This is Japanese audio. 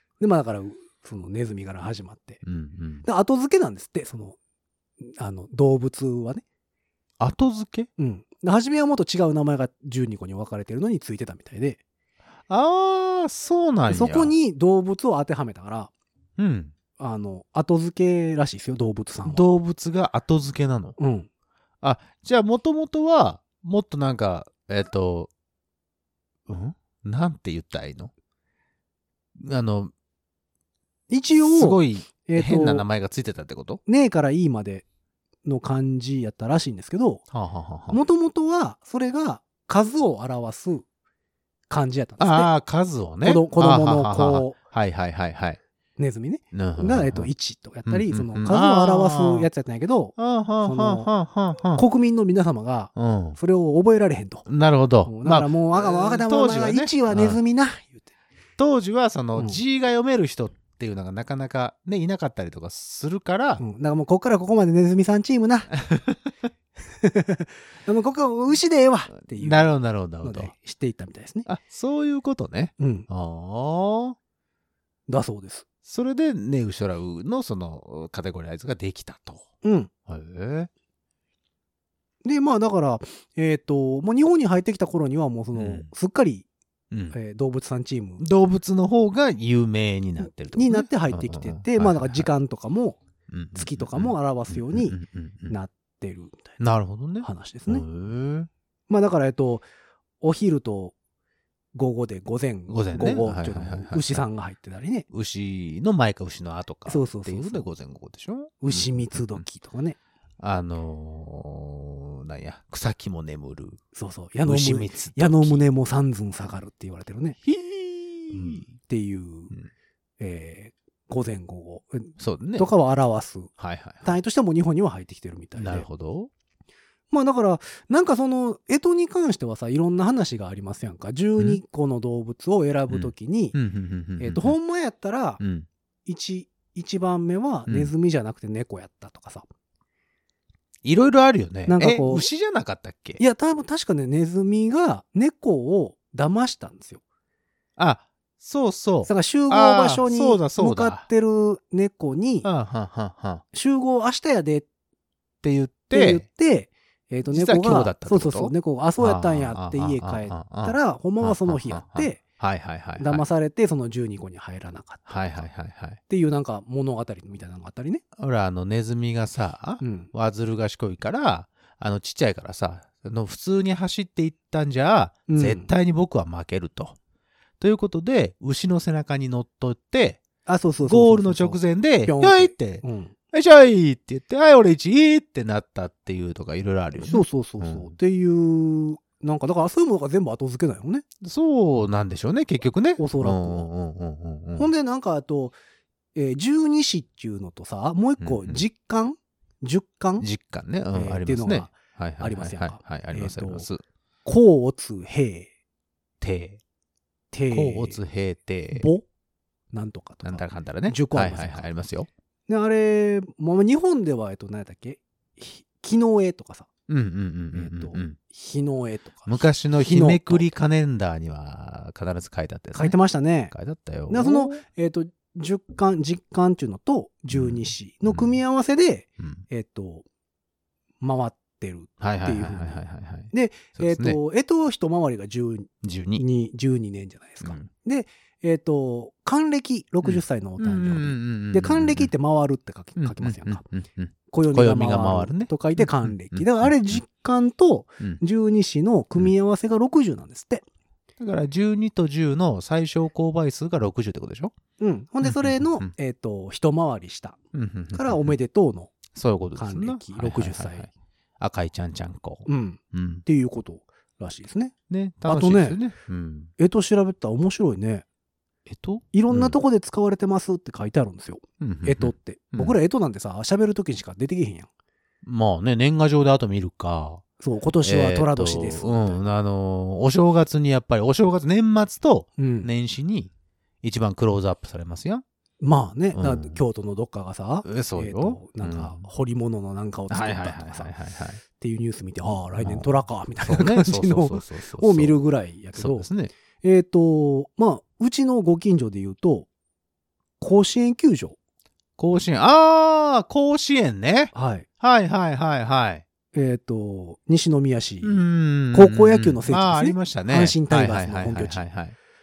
で、まあだから、そのネズミから始まって。うん。で、後付けなんですって、その、あの、動物はね。後付けうん。で初めはもっと違う名前が12個に分かれてるのについてたみたいで、ああ、そうなんや。そこ。に動物を当てはめたから、うん。あの、後付けらしいですよ、動物さんは。動物が後付けなの。うん。じゃあ、もともとは、もっとなんか、えっ、と、うんなんて言ったらいいのあの、一応、すごいえーと変な名前がついてたってこと、ねえからいいまでの漢字やったらしいんですけど、はあ、はあはあはもともとは、それが数を表す漢字やったんですって。あ、ああ、数をね。子ど子供あーのはあはあはあこはいはいはいはい。うネズミねがが、えっと、1とかやったうんりうんそのうん数を表すやつやったんやけどああ、はあはあはあはあ。国民の皆様がうんそれを覚えられへんと。なるほど。うんだまからあ、もう、あがわかったもん、当お時前ははね1はネズミな、言うて。当時はそのうん字が読める人っていうのがなかなかね、いなかったりとかするからう、ん。だからもう、こっからここまでネズミさんチームな。でもここ、牛でええわっていうなるほどなるほどなるのほどで。知っていったみたいですね。あ、そういうことね。うん。ああ。だそうです。それで、ネウショラウのそのカテゴライズができたと。うん。へで、まあ、だから、えっと、もう日本に入ってきた頃には、もうそのうん、すっかりえうんえー動物さんチーム動物の方が有名になってるってことねになって入ってきてうんうんうて、んまあ、だから時間とかも、うんうんうん月とかも表すようになってるみたいなるほどねな。話ですへね。えまあだから、えっと、お昼と午後で午前、午前ね後っていうのはいはいはいもはい牛さんが入ってたりね、牛の前か牛の後かそうそうそうっていうので午前午後でしょ牛蜜時とかね、あのー、なんや草木も眠るそうそう、矢の牛胸蜜時矢の胸も三寸下がるって言われてるね、ひうーんっていう、えー午前午後そうねとかを表す。はいはいは単位としてはもう日本には入ってきてるみたいいで。なるほどまあだから、なんかその、干支に関してはさ、いろんな話がありますやんか。12個の動物を選ぶときに、えっ、と、ほんまやったら、うん1、一番目はネズミじゃなくて猫やったとかさ。いろいろあるよねなんかこうえ牛じゃなかったっけいや、多分確かね、ネズミが猫を騙したんですよ。あそうそうだから集合場所あーにそうだそう向だかってる猫にあ、はんはんはんっ集合明日やでってて言っ言ってて、えっ、と、実は猫今日だがった、ってそこうとそうそう、猫が、あ、そうやったんやって家帰っったら、ほんまはその日やっあーあーあーて、はいはいはいはい騙されて、その12個に入らなかった。はいはいはいはいっていうなんか物語みたいなのがあったりね。ほらあのネズミがさうん。わずる賢いから、あの、ちっちゃいからさ、あの普通に走っていったんじゃ、うん絶対に僕は負けると。ということで、牛の背中に乗っ取って、あ、そうそうそうそうゴールの直。前で、ぴょんよいって、うん。よいしょいって言って、はい、俺1位ってなったっていうとか、いろいろあるよね。そうそうそうそう。うんっていうなんかだからそういうものが全部後付けだよね。そうなんでしょうね、結局ね。おそらくはうんうんうんうんうんほんでなんかあと、えー、十二支っていうのとさもう一個うんうん実感、十感実感ね、うんえーあってりいうまのがすね。はいはいはいありますやんかはい、はいあります、えーあとります。甲乙丙て、丁甲乙平て、母なんとかとかなんたらかんたらね。 10個あはりいますはやいんかはい、ありますよ。であれもう日本ではえっと何やったっけひ木の絵とかさうんうんえうんっうんとうんうん。日の絵とか昔の日めくりカレンダーには必ず書いてあったやつね書いてましたね。書いてあったよ。でその、えっと十巻実巻っていうのと十二支の組み合わせで、うんえっと回ってる。はいはいはいはいってはいいうはい。でそうすねえっ、とえと一回りが12 12。 12年じゃないですか。うんえっ、と、還暦60歳のお誕生日。で、還暦って回るって書き書きますやんか。ううううん暦が暦が回回るねると書いて還うん暦。だからあれ、実感とうん十二支の組み合わせが60なんですって。だから12と10の最小公倍数が60ってことでしょうん。ほんで、それうのんうん、えっ、と、一回り下かからおめででとうの、そういうことですね。還暦60歳はいはいはいはい赤いちゃんちゃんこ。うん、うんっ。ていうことらしいですね。ね、あ楽しといねですよね。うんえと調べたら面白いね。えっといろんなとこで使われてますって書いてあるんですよ。えとっ。て。うん僕らえとなんてさ、喋るときにしか出てけへんやん。まあね、年賀状であと見るか。そう、今年はえ寅ーと年です。うん、あのー、お正月にやっぱり、お正月、年末とうん。年始に一番クローズアップされますやん。まあね、うんだから京都のどっかがさ、えそうえーよと。なんかう彫り物のなんかを作はいっはいたはいとかさ、はいっはい。ていうニュース見て、ああ、来う年ん虎か、みたいそうな感ねじのそうそうそうそうそうを見るぐらいやけそうどで、すね。えっと、まあ、うちのご近所で言うと、甲子園球場。甲子園。あー、甲子園ね。はい。はいはいはいはい。えっと、西宮市、うん高校野球の聖地ですねあーありましたね。阪神タイガースの本拠地はいはいはいはいはい